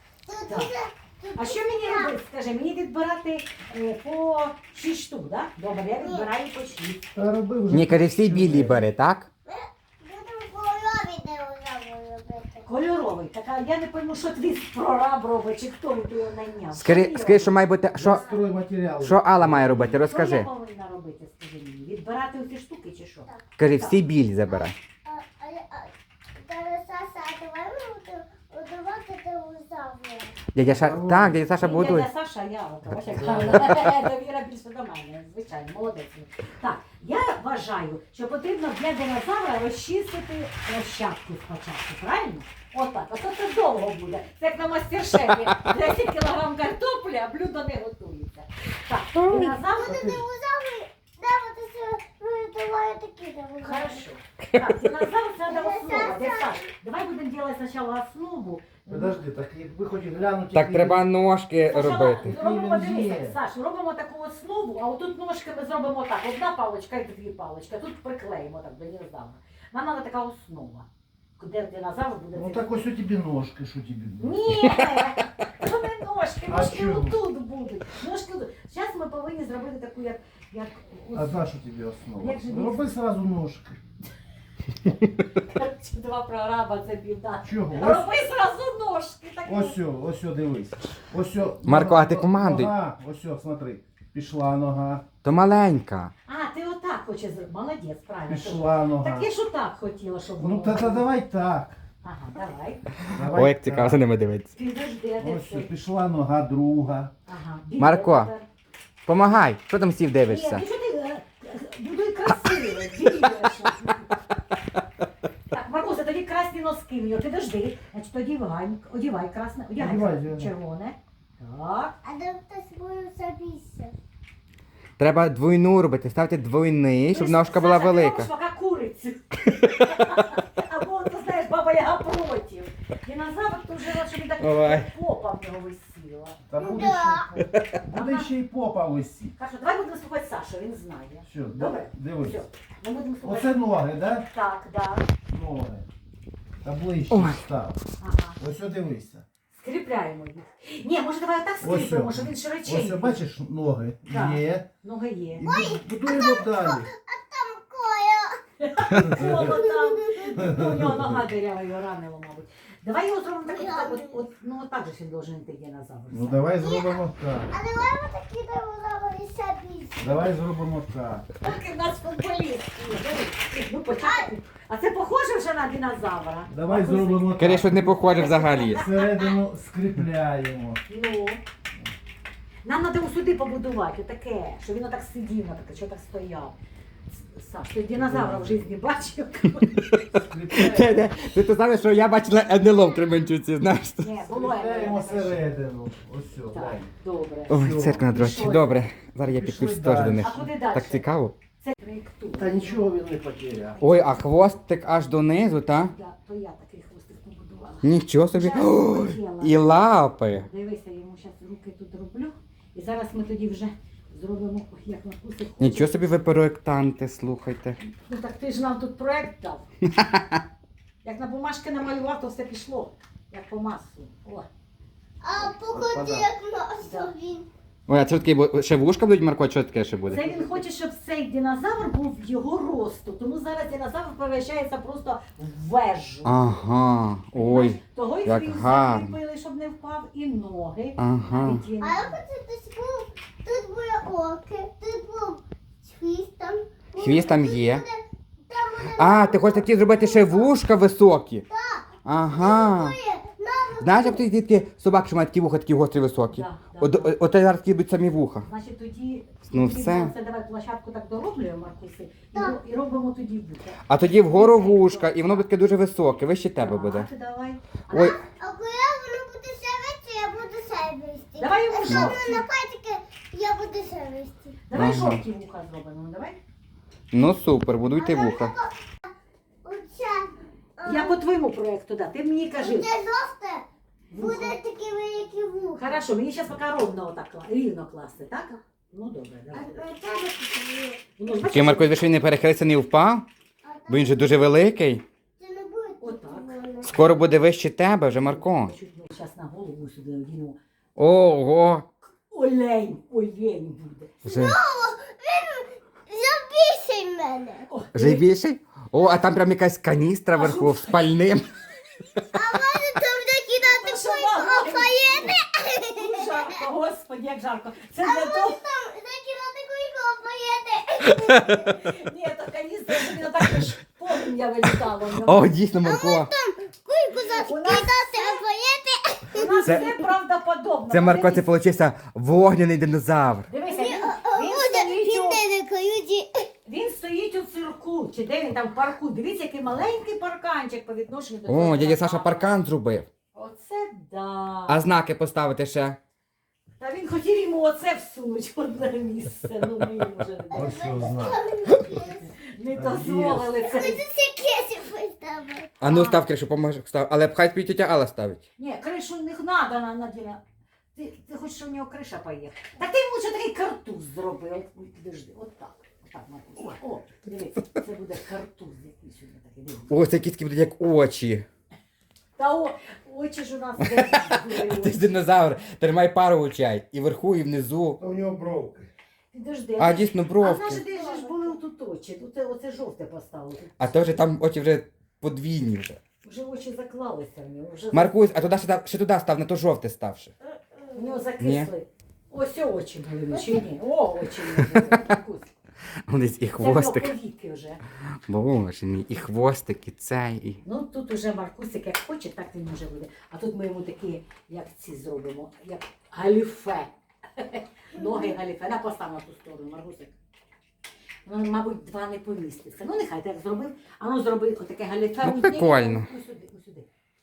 Так. А що мені робити? Скажи, мені відбирати е, по 6 штук, так? Да? Добре, я відбираю по 6. Та. Ні, каже, всі білі бери, так? Будемо кольорові динозаври Кольоровий. Така я не пойму, що твій прораб робить, чи хто він його найняв. Скажи, Що скажи, що має бути. Що, Строй матеріали. що Алла має робити? Що я Розкажи. повинна робити, скажи мені? Відбирати усі штуки чи що? Скажи, всі білі забирай. А, а, а, Зараз, Саша, а давай ми будемо годувати динозавра. Дядя Ша... Так, дядя Саша будує. дядя Саша, я от, як довіра більше до мене, звичайно, молодець. Так, я вважаю. що потрібно для динозавра розчистити площадку спочатку, правильно? Отак, а то це довго буде. Це як на мастер-шефі. 10 кілограм картоплі, а блюдо не готується. Так, динозавр. Буде динозаври, де вони це видавають такі динозаври. Хорошо. Так, динозавр це треба основа. Давай будемо робити спочатку основу. Подожди, так якби хоч глянути. Так треба ножки Спочатку робити. Робимо, дивися. Саш, робимо таку основу, а отут ножки ми зробимо так. Одна паличка і дві палички. Тут приклеїмо так до динозавра. Нам треба така основа, де динозавр буде. Ну так ось у тебе ножки, що тобі? Ні, це не ножки, А ножки чому? отут будуть. Ножки тут. Зараз ми повинні зробити таку, як, як А на що тобі основа? Як же він- Роби сразу ножки. Два прораба, це біда. Чого? Роби зразу ножки. Так ось, о, ось, о, дивись. Ось, о, Марко, а ти командуй. Нога, ось, о, смотри. Пішла нога, То маленька. А, ти отак хочеш зробити. Молодець, правильно. пішла нога. Так я ж отак хотіла, щоб було. Ну та, та давай так. Ага, давай. Давай Ой, як так. цікаво за ними дивитися. Підожди, а де Ось, пішла нога друга. Ага. біля Марко. тепер. Помагай, що там сів Ні, дивишся? ти що ти е, е, будуй красиво, біля щас. Так, Маркуса, тоді носки в нього. Підожди. Значить, одівай, одівай красне, одягай Одівай, одягай. червоне. Так. А де хтось буде забійся? Треба двойну робити, ставте двойний, щоб ножка була велика. поки курицю. Або, ти знаєш, баба яга проти. Динозавр, то вже щоб він так попа в нього висіла. Та буде Да. ще, буде ще й попа висіти. Хорошо, давай будемо слухати Сашу, він знає. Все, Добре? дивись. Все, ми будемо слухати. Оце ноги, да? Так, так. Ноги. Та ближче Ой. став. Ага. Ось о, дивися. Скріпляємо їх. Ні, може давай так Ось скріпимо, що щоб він Ось широченький. о, бачиш ноги? Так. Є. Ноги є. І бу- будуємо далі. Коло там. Ну, у нього нога дерева його ранило, мабуть. Давай його зробимо так, от, от, от, ну так же ж він должен йти динозавр. Ну давай зробимо так. А давай ми такі динозаври забійся. Давай зробимо так. Поки в нас футболіст. Ну, почекай. А це похоже вже на динозавра? Давай зробимо так. Скоріше, не похоже взагалі. Всередину скріпляємо. Ну. Нам треба сюди побудувати, таке, щоб він отак сидів, таке, що так стояв. Саш, ти динозавра в житті бачив? Ти ти знаєш, що я бачила НЛО в Кременчуці, знаєш? Ні, було. Ось. Так, добре. Ой, церква на дрочі. Добре, зараз я Пішли підключусь теж до далі. них. А куди далі? Так цікаво. Це проєктур. Та нічого він не потеряв. Ой, а хвостик аж донизу, так? Да, то я такий хвостик побудувала. Нічого собі. Хотіла. і лапи. Дивися, я йому зараз руки тут роблю. І зараз ми тоді вже зробимо, як на вкусик. Нічого собі ви проєктанти, слухайте. Ну так ти ж нам тут проект дав. Як на бумажки намалював, то все пішло. Як по масу. О. А походи як на він. Ой, а це такі бу- ще вушка будуть, Марко, що таке ще буде? Це він хоче, щоб цей динозавр був його росту. Тому зараз динозавр перевищається просто в вежу. Ага, ой, Того й як хвіст гарно. закріпили, щоб не впав, і ноги. ага. Навіть А я хочу десь був. Тут були оки, тут був хвіст там. Хвіст там є. А, ти хочеш такі зробити ще вушка високі? Так. Ага. Знаєш, як ті дітки собаки, що мають такі вуха, такі гострі високі? Да, да, От, да. от, от зараз такі будуть самі вуха. Значить, тоді Ну, тоді все. ми це давай площадку так дороблюємо, Маркуси, і, Так. ро- і робимо тоді вуха. А тоді вгору вушка, і воно буде таке дуже високе, вище тебе буде. Давай. Ой, А коли воно буде ще вести, я буду ще вести. Давай йому на пальчики, я буду вести. Давай Ага. жовті вуха зробимо, ну давай. ну супер, будуйте вуха. Оце. а, Я по твоєму проєкту, да. Ти мені кажи. Оце жовте Вуха. буде такі великі вуха. Хорошо, мені зараз поки ровно отак кла- рівно класти, так? Ну добре, А давай. такі. Ну, бачиш, Чи Марко, ви не перехилився, не впав? А Бо він же дуже великий. Це не буде. Отак. Скоро буде вище тебе вже, Марко. Чуть ну, зараз на голову сюди одіну. Ого. Олень, олень буде. Вже, Він забійся мене. О, вже й більший? О, а там прям якась каністра вверху з пальним. А може там закидати Та що, опаєти? Жарко, господи, як жарко. Це А для того. там закидати кульку опаєти? Ні, то каністра, щоб він так аж полум'я вилітало. в нього. О, дійсно, Марко. Кульку закидати опаєти? У нас Це- все правдоподобно. Це Марко, це Дивись, получився вогняний динозавр. Дивися, він, він стоїть, у, він стоїть у чи де він там в парку. Дивіться, який маленький парканчик по відношенню до О, дядя Саша паркан зробив. Оце да. А знаки поставити ще. Та він хотів йому оце всунуть в одне місце. Ну ми йому вже не, Ось що знак. не дозволили це. Поставити. А ну став кришу, поможе став. Але хай тобі тетя Алла ставить. Ні, кришу не треба на, на діля. Ти, ти хочеш, щоб у нього криша поїхала. Так ти йому лише такий картуз зробив. Ой, Підожди, отак. Отак, Маркус. О, дивіться, це буде картуз якийсь у нього такий. дивіться. Ось такі такі будуть як очі. Та о, очі ж у нас А ти ж динозавр, тримай пару очей. І вверху, і внизу. У нього бровки. Підожди. А дійсно А бровки. знаєш, де ж були тут очі? Оце, оце жовте поставили. А то вже там очі вже подвійні вже. Вже очі заклалися в нього. Вже Маркусь, а туди ще, ще туди став, на то жовте ставши. У нього Ні. закисли. Ось очі були, ну, чи ні? О, очі були. Маркусь. Десь і Це в нього хвостик. повіки вже. Боже мій, і хвостик, і цей. І... Ну тут уже Маркусик як хоче, так він може буде. А тут ми йому такі, як ці зробимо, як галіфе. Ноги галіфе. На постав на ту сторону, Маркусик. Ну, мабуть, два не поміститься. Ну, нехай так зробив. А ну зроби отаке галіфе. Ну, прикольно. Ось сюди, ось сюди.